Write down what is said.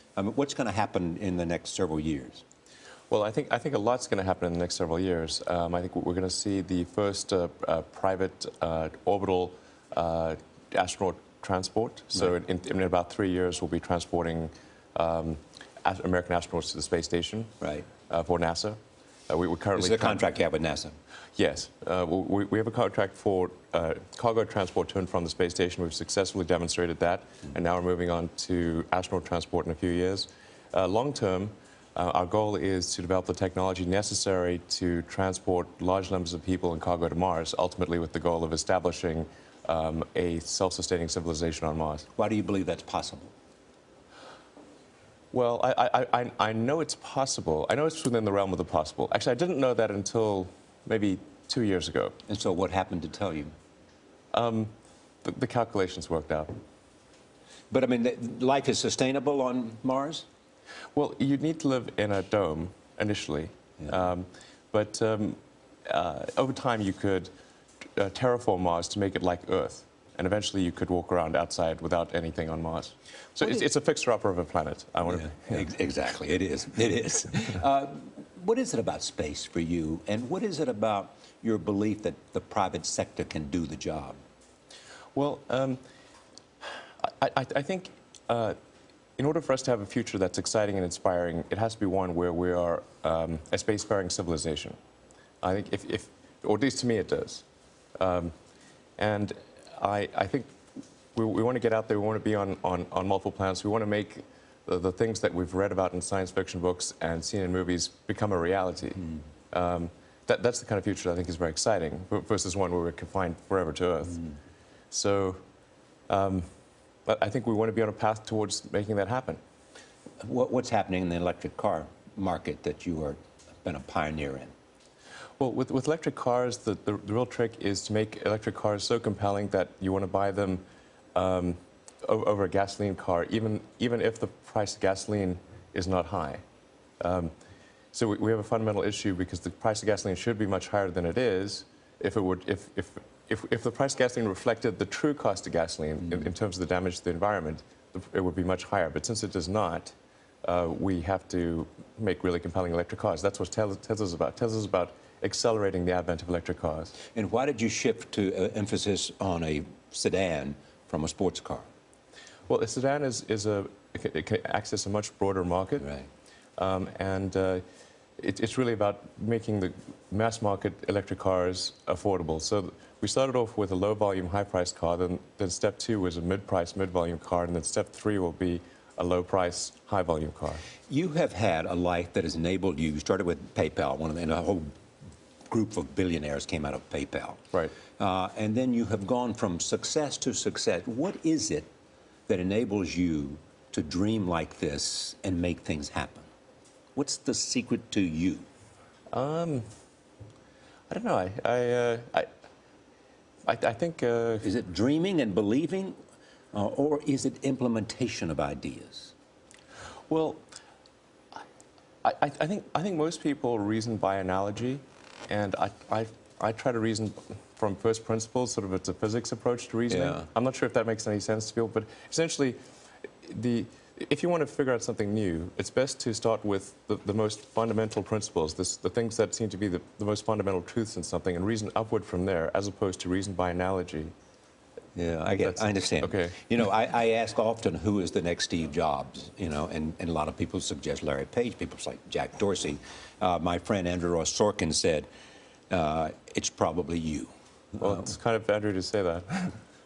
Um, what's going to happen in the next several years? Well, I think I think a lot's going to happen in the next several years. Um, I think we're going to see the first uh, uh, private uh, orbital uh, astronaut transport. So right. in, in, about three years, we'll be transporting um, American astronauts to the space station. Right. Uh, for NASA. Uh, we, are currently this is a contract you have with NASA. Yes, uh, we, we, have a contract for uh, cargo transport to and from the space station. We've successfully demonstrated that, mm -hmm. and now we're moving on to astronaut transport in a few years. Uh, long term, uh, our goal is to develop the technology necessary to transport large numbers of people and cargo to Mars, ultimately with the goal of establishing um, a self-sustaining civilization on Mars. Why do you believe that's possible? Well, I, I, I, know it's possible. I know it's within the realm of the possible. Actually, I didn't know that until maybe two years ago. And so what happened to tell you? Um, the, the, calculations worked out. But, I mean, life is sustainable on Mars? Well, you'd need to live in a dome initially. Yeah. Um, but um, uh, over time, you could uh, terraform Mars to make it like Earth and eventually you could walk around outside without anything on Mars. So it's, it's, a fixer-upper of a planet. I want yeah, to, yeah. Exactly, it is. It is. uh, what is it about space for you, and what is it about your belief that the private sector can do the job? Well, um, I, I, I, think uh, in order for us to have a future that's exciting and inspiring, it has to be one where we are um, a spacefaring civilization. I think if, if, or at least to me it does. Um, and I, I think we, we, want to get out there. We want to be on, on, on multiple planets. We want to make the, the, things that we've read about in science fiction books and seen in movies become a reality. Mm. Um, that, that's the kind of future I think is very exciting versus one where we're confined forever to Earth. Mm. So um, I think we want to be on a path towards making that happen. What, what's happening in the electric car market that you have been a pioneer in? Well, with, with electric cars, the, the, the, real trick is to make electric cars so compelling that you want to buy them um, over a gasoline car, even, even if the price of gasoline is not high. Um, so we, we, have a fundamental issue because the price of gasoline should be much higher than it is if, it would, if, if, if, if the price of gasoline reflected the true cost of gasoline mm. in, in, terms of the damage to the environment, it would be much higher. But since it does not, uh, we have to make really compelling electric cars. That's what Tesla's about. Tesla's about accelerating the advent of electric cars. And why did you shift to uh, emphasis on a sedan from a sports car? Well, a sedan is, is a, it can access a much broader market. Right. Um, and uh, it, it's really about making the mass market electric cars affordable. So we started off with a low volume, high priced car. Then, then step two was a mid price, mid volume car. And then step three will be a low price, high volume car. You have had a life that has enabled you. You started with PayPal, one of the, and a whole group of billionaires came out of PayPal. Right. Uh, and then you have gone from success to success. What is it that enables you to dream like this and make things happen? What's the secret to you? Um, I don't know. I, I, uh, I, I, I, think. Uh, is it dreaming and believing, uh, or is it implementation of ideas? Well, I, I, think I think most people reason by analogy. And I, I, I try to reason from first principles, sort of it's a physics approach to reasoning. Yeah. I'm not sure if that makes any sense to people, but essentially, the, if you want to figure out something new, it's best to start with the, the most fundamental principles, this, the things that seem to be the, the most fundamental truths in something, and reason upward from there, as opposed to reason by analogy. Yeah, I get. I understand. Okay. You know, I, I, ask often who is the next Steve Jobs. You know, and, and a lot of people suggest Larry Page. People like Jack Dorsey. Uh, my friend Andrew Ross Sorkin said, uh, "It's probably you." Well, it's kind of Andrew to say that.